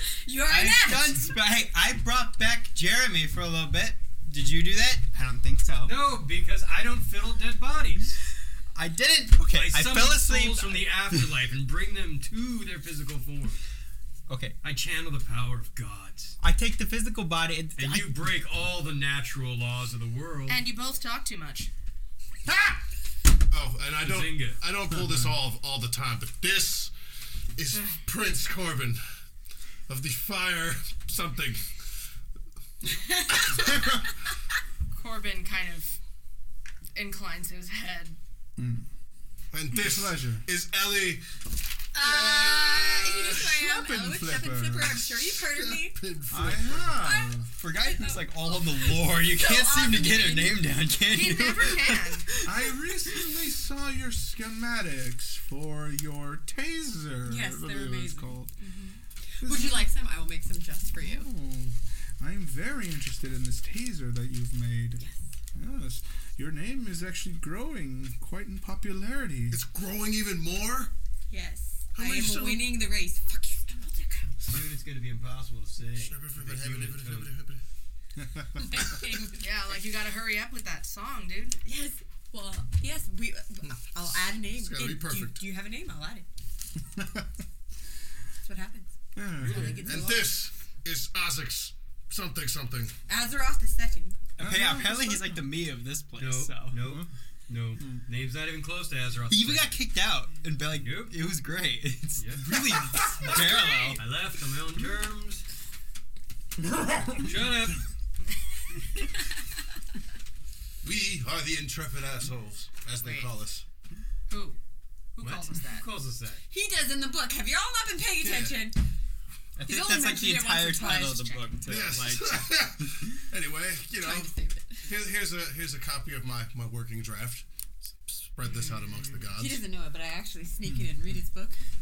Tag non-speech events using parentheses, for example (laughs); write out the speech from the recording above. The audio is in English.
you're I've next. done. Sp- hey, I brought back Jeremy for a little bit. Did you do that? I don't think so. No, because I don't fiddle dead bodies. I didn't. Okay, I, I summon fell asleep. souls from the afterlife and bring them to their physical form. okay, I channel the power of gods, I take the physical body and, and I- you break all the natural laws of the world. And you both talk too much. Oh, and I don't Bazinga. I don't pull this all all the time, but this is Prince Corbin of the fire something. Corbin kind of inclines his head. And this Pleasure. is Ellie Uh, you just I am. Schleppen Elwood Schleppen Flipper. Flipper. I'm sure you've heard of (laughs) me. I have. for a guy who's like all (laughs) on the lore, you can't seem to get her name down, can He you? (laughs) never can. (laughs) I recently saw your schematics for your taser. Yes, I believe they're it's amazing. Mm-hmm. called. Would you like some? I will make some just for you. Oh, I'm very interested in this taser that you've made. Yes. Yes. Your name is actually growing quite in (laughs) popularity. It's growing even more. Yes. How I many am so- winning the race. Fuck you, stumble Soon it's going to be impossible to say. They do it at times. (laughs) dick. Yeah, like you gotta hurry up with that song, dude. yes. Well, yes. We. I'll add a name. It's gotta be It- do you- perfect. Do you, have a name? I'll add it. That's what happens. Alright. They get so And long. this is Ozix something something. Azeroth the second. Okay, apparently he's like the me of this place. No, so. no, no. Name's not even close to Azeroth. He even got kicked out, and be like, Yep. it was great. It's Yep. (laughs) really parallel. I left on my own (laughs) terms. Shut up. We are the intrepid assholes, as they Wait. call us. Who? Who What? calls us (laughs) that? Who calls us that? He does in the book. Have you all not been paying attention? I He's think only that's like the mentioned it once entire or title of twice. the book. Too. Yes. (laughs) (laughs) Like, anyway, you know, Trying to save it. here, here's a here's a copy of my my working draft. S- Spread this out amongst the He gods. doesn't know it, but I actually sneak in and read his book.